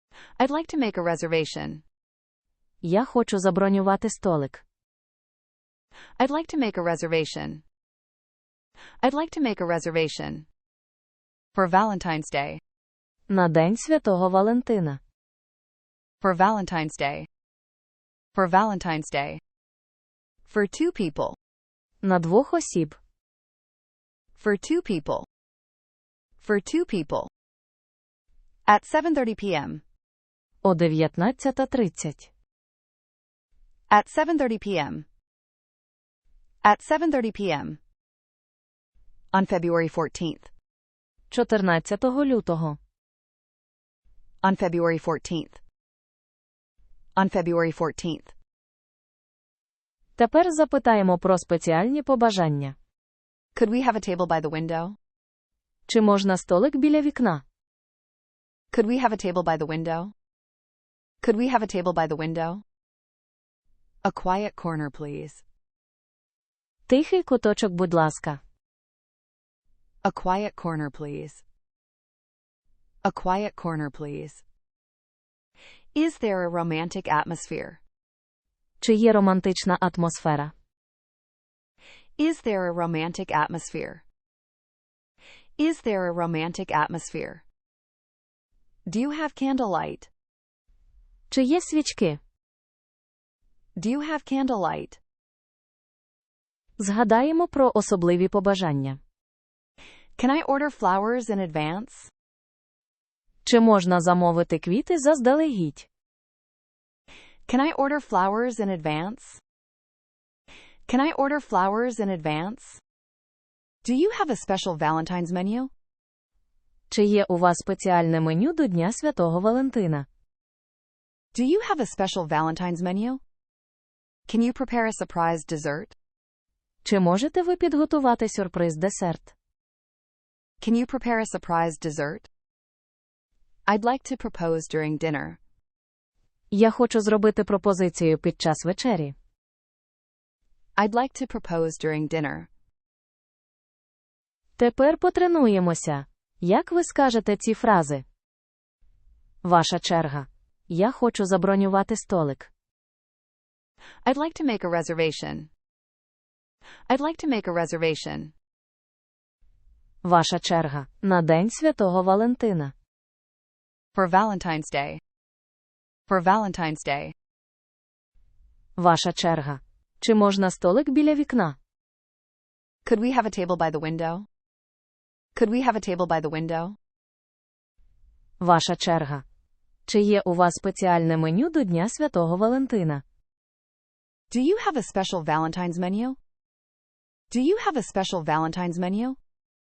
I'd like to make a reservation. Я хочу забронювати столик. I'd like to make a reservation. I'd like to make a reservation. For Valentine's Day. На День Святого Валентина. For Valentine's Day. For Valentine's Day. For two people. На двох осіб. For two people. For two people. At 7:30 p.m. О 19.30. At 7:30 p.m. At 7:30 p.m. On February 14th. 14 лютого. On February 14th. On February 14th. Тепер запитаємо про спеціальні побажання. Could we have a table by the window? Чи можна столик біля вікна? Could we have a table by the window? Could we have a table by the window? A quiet corner, please. Тихий куточок, будь ласка. A quiet corner, please. A quiet corner, please. Is there a romantic atmosphere? Чи є романтична атмосфера? Is there a romantic atmosphere? Is there a romantic atmosphere? Do you have candlelight? Чи є свічки? Do you have candlelight? Згадаємо про особливі побажання. Can I order flowers in advance? Чи можна замовити квіти заздалегідь? Can I order flowers in advance? Can I order flowers in advance? Do you have a special Valentine's menu? Чи є у вас спеціальне меню до Дня Святого Валентина? Do you have a special Valentine's menu? Can you prepare a surprise dessert? Чи можете ви підготувати сюрприз-десерт? Can you prepare a surprise dessert? I'd like to propose during dinner. Я хочу зробити пропозицію під час вечері. I'd like to propose during dinner. Тепер потренуємося. Як ви скажете ці фрази? Ваша черга. Я хочу забронювати столик. I'd like to make a reservation. I'd like to make a reservation. Ваша черга. На День Святого Валентина. For Valentine's Day. For Valentine's Day. Ваша черга. Чи можна столик біля вікна? Could we have a table by the window? Could we have a table by the window? Ваша черга. Чи є у вас спеціальне меню до Дня Святого Валентина? Do you have a special Valentine's menu? Do you have a special Valentine's menu?